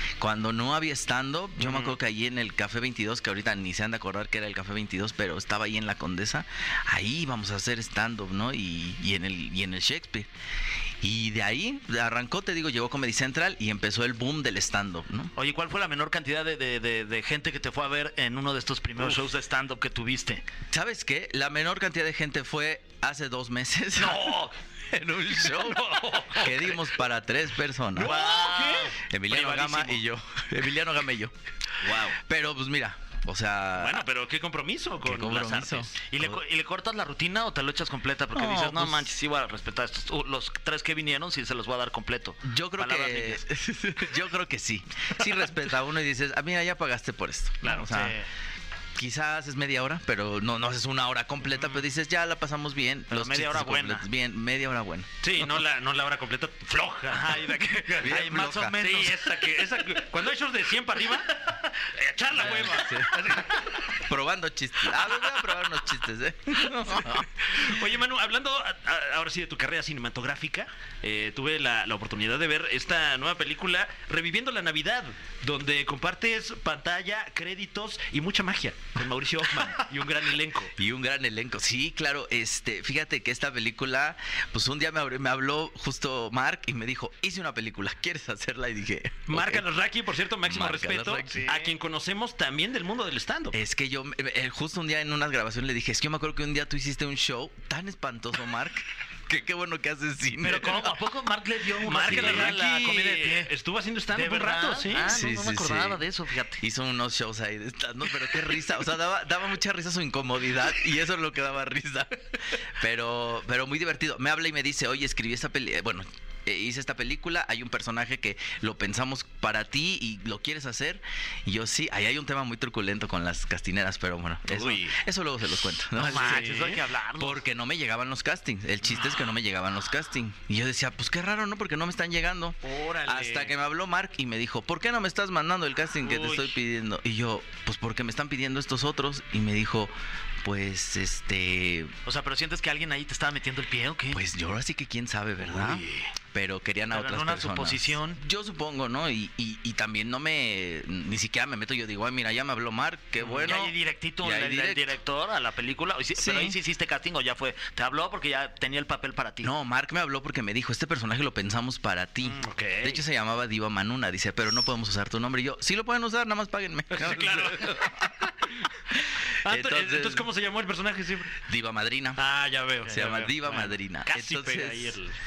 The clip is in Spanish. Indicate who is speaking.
Speaker 1: cuando no había stand-up, yo me acuerdo que ahí en el Café 22, que ahorita ni se han de acordar que era el Café 22, pero estaba ahí en la Condesa, ahí íbamos a hacer stand-up, ¿no? Y, y en el, y en el Shakespeare. Y de ahí arrancó, te digo, llegó Comedy Central y empezó el boom del stand-up, ¿no?
Speaker 2: Oye, ¿cuál fue la menor cantidad de, de- de- de gente que te fue a ver en uno de estos primeros shows de stand-up que tuviste?
Speaker 1: ¿Sabes qué? La menor cantidad de gente fue hace dos meses.
Speaker 2: ¡No!
Speaker 1: en un show que dimos para tres personas. Emiliano Gama y yo. Emiliano Gama y yo.
Speaker 3: Wow.
Speaker 1: Pero pues mira, o sea,
Speaker 3: Bueno, pero qué compromiso con
Speaker 1: qué compromiso.
Speaker 3: las artes.
Speaker 2: ¿Y le, co- y le cortas la rutina o te lo echas completa? Porque
Speaker 1: No,
Speaker 2: dices, no
Speaker 1: pues-
Speaker 2: manches, sí voy a respetar estos. uh, los tres que vinieron sí se los voy a dar completo.
Speaker 1: yo creo
Speaker 2: Palabras
Speaker 1: que
Speaker 2: limpias.
Speaker 1: yo creo que sí. Sí respeta a uno y dices, "Ah, mira, ya pagaste por esto."
Speaker 2: Claro,
Speaker 1: o sea,
Speaker 2: sí.
Speaker 1: quizás es media hora, pero no no es una hora completa, pero dices, "Ya la pasamos bien."
Speaker 2: Pero media
Speaker 1: chistes
Speaker 2: hora buena.
Speaker 1: completos, Bien, media hora buena.
Speaker 3: Sí, no la, no la hora completa, floja. Ay, de que-
Speaker 1: Bien
Speaker 3: ay, más o
Speaker 1: floja.
Speaker 3: menos. Sí, esa que, esa que- cuando hay shows de 100 para arriba, eh, echar la hueva.
Speaker 1: Sí. Probando chistes. Ah, voy a probar unos chistes, ¿eh?
Speaker 3: Oye, Manu, hablando a- a- ahora sí de tu carrera cinematográfica, eh, tuve la, la oportunidad de ver esta nueva película, Reviviendo la Navidad, donde compartes pantalla, créditos y mucha magia con Mauricio Hoffman y un gran elenco.
Speaker 1: Y un gran elenco. Sí, claro. Este, fíjate que esta película, pues un día me, abrió- me habló justo Mark y me dijo, hice una película, ¿quieres hacerla? Y dije, "Ok".
Speaker 3: Márcanos, Raki, por cierto, máximo
Speaker 1: Márcanos,
Speaker 3: respeto
Speaker 1: Raki.
Speaker 3: a quien conocemos también del mundo del stand-up.
Speaker 1: Es que yo, eh, justo un día en unas grabaciones le dije, es que yo me acuerdo que un día tú hiciste un show tan espantoso, Mark, que qué bueno que haces cine.
Speaker 2: Pero ¿cómo? ¿A poco Mark le dio una
Speaker 3: Márcanos,
Speaker 2: silla a la
Speaker 3: Raki,
Speaker 2: comida de pie?
Speaker 3: Estuvo haciendo stand-up un rato, sí.
Speaker 2: Ah, no,
Speaker 1: Sí,
Speaker 2: no,
Speaker 1: sí,
Speaker 2: me acordaba
Speaker 1: sí.
Speaker 2: de eso, fíjate.
Speaker 1: Hizo unos shows ahí de estas, ¿no? Pero qué risa. O sea, daba, daba mucha risa su incomodidad y eso es lo que daba risa. Pero, pero muy divertido. Me habla y me dice, oye, escribí esta película. Bueno. eh, Hice esta película, hay un personaje que lo pensamos para ti y lo quieres hacer. Y yo sí, ahí hay un tema muy truculento con las castineras, pero bueno, eso,
Speaker 3: Uy.
Speaker 1: eso luego se los cuento. ¿no?
Speaker 2: No
Speaker 1: Sí.
Speaker 2: manches, hay que hablarlo.
Speaker 1: Porque no me llegaban los castings. El chiste es que no me llegaban los castings. Y yo decía, pues qué raro, ¿no? Porque no me están llegando.
Speaker 3: Órale.
Speaker 1: Hasta que me habló Mark y me dijo, ¿por qué no me estás mandando el casting que te
Speaker 3: Uy.
Speaker 1: estoy pidiendo? Y yo, pues porque me están pidiendo estos otros. Y me dijo, pues este,
Speaker 2: O sea, pero sientes que alguien ahí te estaba metiendo el pie o qué?
Speaker 1: pues yo ahora sí que quién sabe, ¿verdad? Pero querían a
Speaker 2: Pero en
Speaker 1: otras
Speaker 2: una
Speaker 1: personas.
Speaker 2: suposición.
Speaker 1: Yo supongo, ¿no? Y, y- y también no me, ni siquiera me meto. Yo digo, ay, mira, ya me habló Mark, qué
Speaker 3: Mm,
Speaker 1: bueno.
Speaker 2: ya ahí directito
Speaker 1: y ahí
Speaker 2: el, el
Speaker 1: directo.
Speaker 2: director a la película. O sí-
Speaker 1: Sí.
Speaker 2: Pero ahí sí hiciste casting o ya fue. Te habló porque ya tenía el papel para ti.
Speaker 1: No, Mark me habló porque me dijo, este personaje lo pensamos para ti.
Speaker 3: Mm, ok.
Speaker 1: De hecho, se llamaba Diva Manuna. Dice, pero no podemos usar tu nombre. Y yo, sí lo pueden usar, nada más páguenme.
Speaker 3: Claro. Ah, entonces,
Speaker 1: Entonces-
Speaker 3: entonces, ¿cómo se llamó el personaje? siempre?
Speaker 1: Diva Madrina.
Speaker 3: Ah, ya veo.
Speaker 1: Se
Speaker 3: ya
Speaker 1: llama
Speaker 3: veo.
Speaker 1: Diva
Speaker 3: Bueno,
Speaker 1: Madrina.
Speaker 3: Casi
Speaker 1: Entonces,
Speaker 3: pega ahí el-